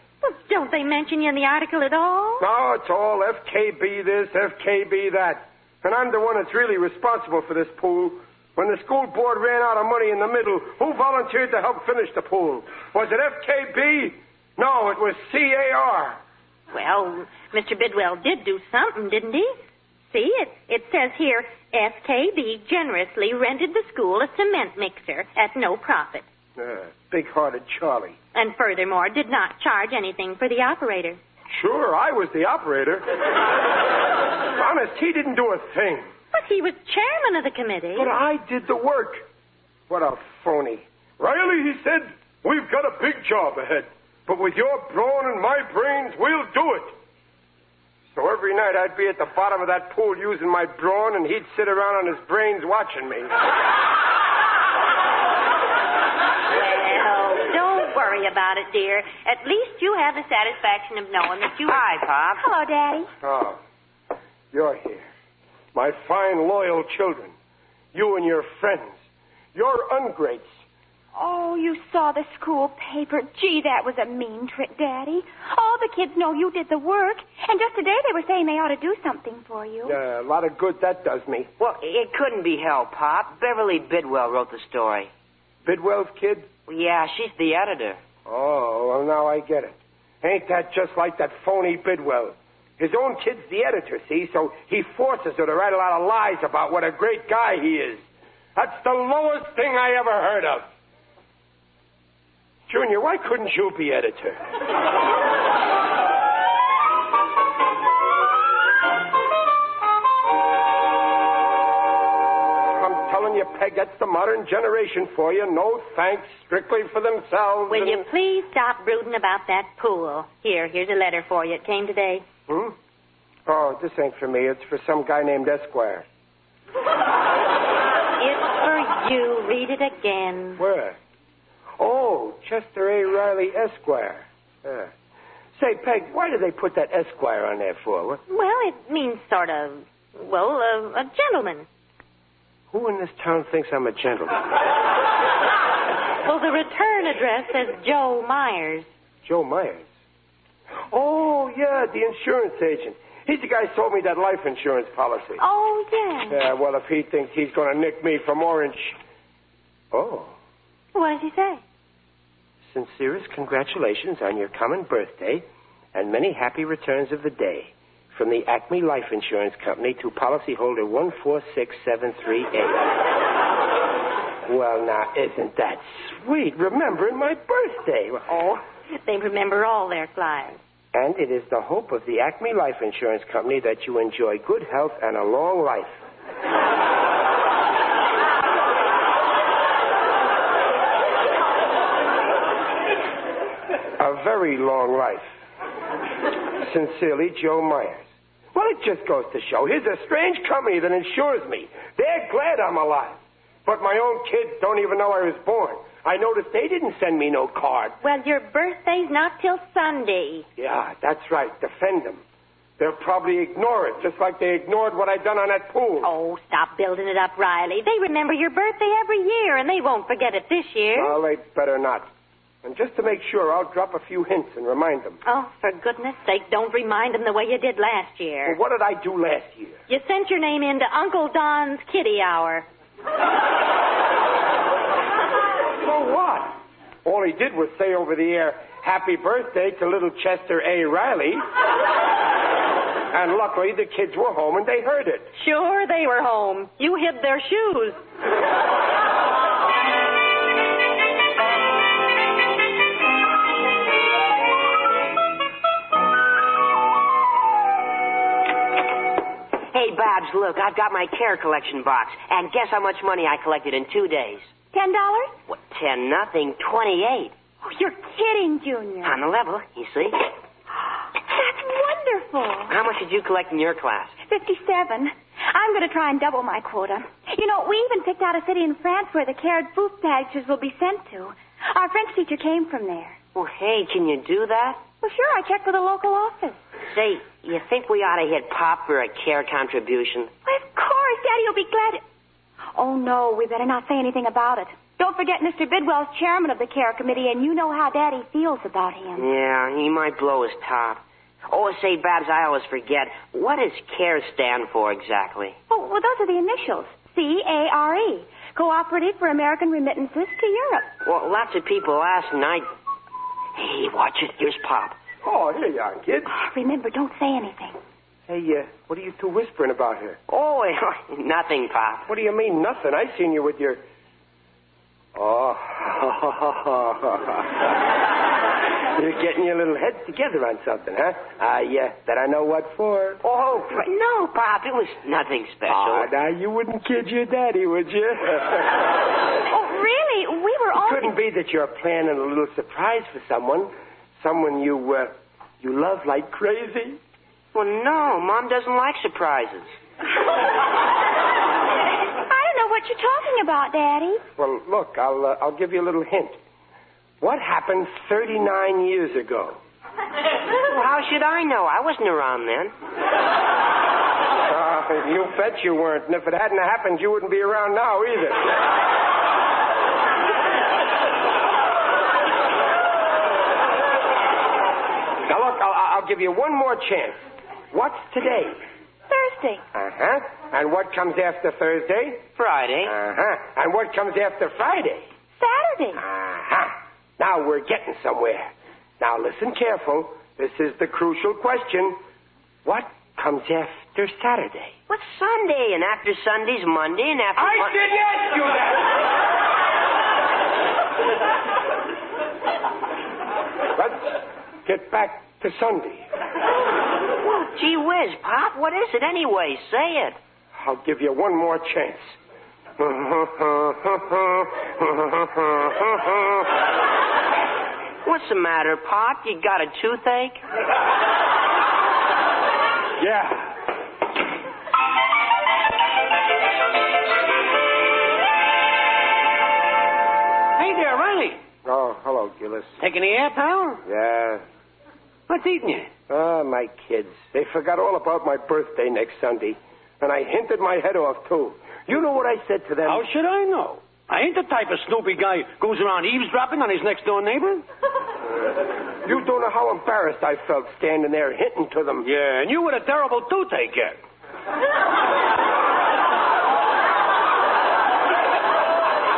Well, don't they mention you in the article at all? No, it's all FKB this, FKB that. And I'm the one that's really responsible for this pool. When the school board ran out of money in the middle, who volunteered to help finish the pool? Was it FKB? No, it was CAR. Well, Mr. Bidwell did do something, didn't he? See, it, it says here, FKB generously rented the school a cement mixer at no profit, Uh, Big hearted Charlie. and furthermore did not charge anything for the operator. Sure, I was the operator. Honest, he didn't do a thing. But he was chairman of the committee. But I did the work. What a phony. Riley, he said, we've got a big job ahead. But with your brawn and my brains, we'll do it. So every night I'd be at the bottom of that pool using my brawn, and he'd sit around on his brains watching me. Well, don't worry about it, dear. At least you have the satisfaction of knowing that you. Hi, Pop. Hello, Daddy. Oh, you're here. My fine, loyal children. You and your friends. Your ungrates. Oh, you saw the school paper. Gee, that was a mean trick, Daddy. All the kids know you did the work. And just today they were saying they ought to do something for you. Uh, a lot of good that does me. Well, it couldn't be helped, Pop. Beverly Bidwell wrote the story. Bidwell's kid? Yeah, she's the editor. Oh, well, now I get it. Ain't that just like that phony Bidwell? His own kid's the editor, see, so he forces her to write a lot of lies about what a great guy he is. That's the lowest thing I ever heard of. Junior, why couldn't you be editor? I'm telling you, Peg, that's the modern generation for you. No thanks, strictly for themselves. Will you and- please stop brooding about that pool? Here, here's a letter for you. It came today. Hmm? Oh, this ain't for me. It's for some guy named Esquire. It's for you. Read it again. Where? Oh, Chester A. Riley Esquire. Uh. Say, Peg, why do they put that Esquire on there for? What- Well, it means sort of, well, a, a gentleman. Who in this town thinks I'm a gentleman? Well, the return address says Joe Myers. Joe Myers. Oh, yeah, the insurance agent. He's the guy who sold me that life insurance policy. Oh, yes. Yeah, well, if he thinks he's going to nick me from Orange. Oh, What does he say? say sincerest congratulations on your coming birthday and many happy returns of the day from the Acme Life Insurance Company to policyholder 146738. well, now, isn't that sweet? Remembering my birthday. Oh, they remember all their clients. And it is the hope of the Acme Life Insurance Company that you enjoy good health and a long life. a very long life. Sincerely, Joe Myers. Well, it just goes to show. Here's a strange company that insures me. They're glad I'm alive. But my own kids don't even know I was born. I noticed they didn't send me no card. Well, your birthday's not till Sunday. Yeah, that's right. Defend them. They'll probably ignore it, just like they ignored what I'd done on that pool. Oh, stop building it up, Riley. They remember your birthday every year, and they won't forget it this year. Well, they better not. And just to make sure, I'll drop a few hints and remind them. Oh, for goodness sake, don't remind them the way you did last year. Well, what did I do last year? You sent your name into Uncle Don's kitty hour. so what? All he did was say over the air, Happy birthday to little Chester A. Riley. and luckily, the kids were home and they heard it. Sure, they were home. You hid their shoes. Hey, Babs, look, I've got my care collection box, and guess how much money I collected in two days? Ten dollars? What, ten nothing, twenty-eight. Oh, you're kidding, Junior. On the level, you see. That's wonderful. How much did you collect in your class? Fifty-seven. I'm going to try and double my quota. You know, we even picked out a city in France where the cared food packages will be sent to. Our French teacher came from there. Well, hey, can you do that? Well, sure. I checked with the local office. Say, you think we ought to hit Pop for a care contribution? Well, of course. Daddy will be glad. Oh, no. We better not say anything about it. Don't forget, Mr. Bidwell's chairman of the care committee, and you know how Daddy feels about him. Yeah, he might blow his top. Oh, say, Babs, I always forget. What does CARE stand for exactly? Oh, well, those are the initials C A R E, Cooperative for American Remittances to Europe. Well, lots of people last night. Hey, watch it. Here's Pop. Oh, here you are, kid. Oh, remember, don't say anything. Hey, uh, what are you two whispering about here? Oh, nothing, Pop. What do you mean, nothing? I seen you with your. Oh. You're getting your little heads together on something, huh? Ah, uh, yeah, that I know what for. Ah, Oh, no, Pop, it was nothing special. Oh, now you wouldn't kid your daddy, would you? oh, really? We were all. It couldn't be that you're planning a little surprise for someone someone you uh, you love like crazy? Well, no, Mom doesn't like surprises. I don't know what you're talking about, Daddy. Well, look, I'll uh, I'll give you a little hint. What happened 39 years ago? well, how should I know? I wasn't around then. Uh, you bet you weren't. And if it hadn't happened, you wouldn't be around now either. Now, look, I'll, I'll, give you one more chance. What's today? Thursday. Uh huh. And what comes after Thursday? Friday. Uh huh. And what comes after Friday? Saturday. Uh huh. Now we're getting somewhere. Now listen careful. This is the crucial question. What comes after Saturday? What's Sunday? And after Sunday's Monday, and after. I Mon- didn't ask you that. Let's get back to Sunday. Well, gee whiz, Pop, what is it anyway? Say it. I'll give you one more chance. What's the matter, Pop? You got a toothache? yeah. Hey there, Riley. Oh, hello, Gillis. Taking the air power? Yeah. What's eating you? Ah, oh, my kids. They forgot all about my birthday next Sunday. And I hinted my head off, too. You know what I said to them? How should I know? I ain't the type of snoopy guy who goes around eavesdropping on his next door neighbor. you don't know how embarrassed I felt standing there hinting to them. Yeah, and you with a terrible toothache.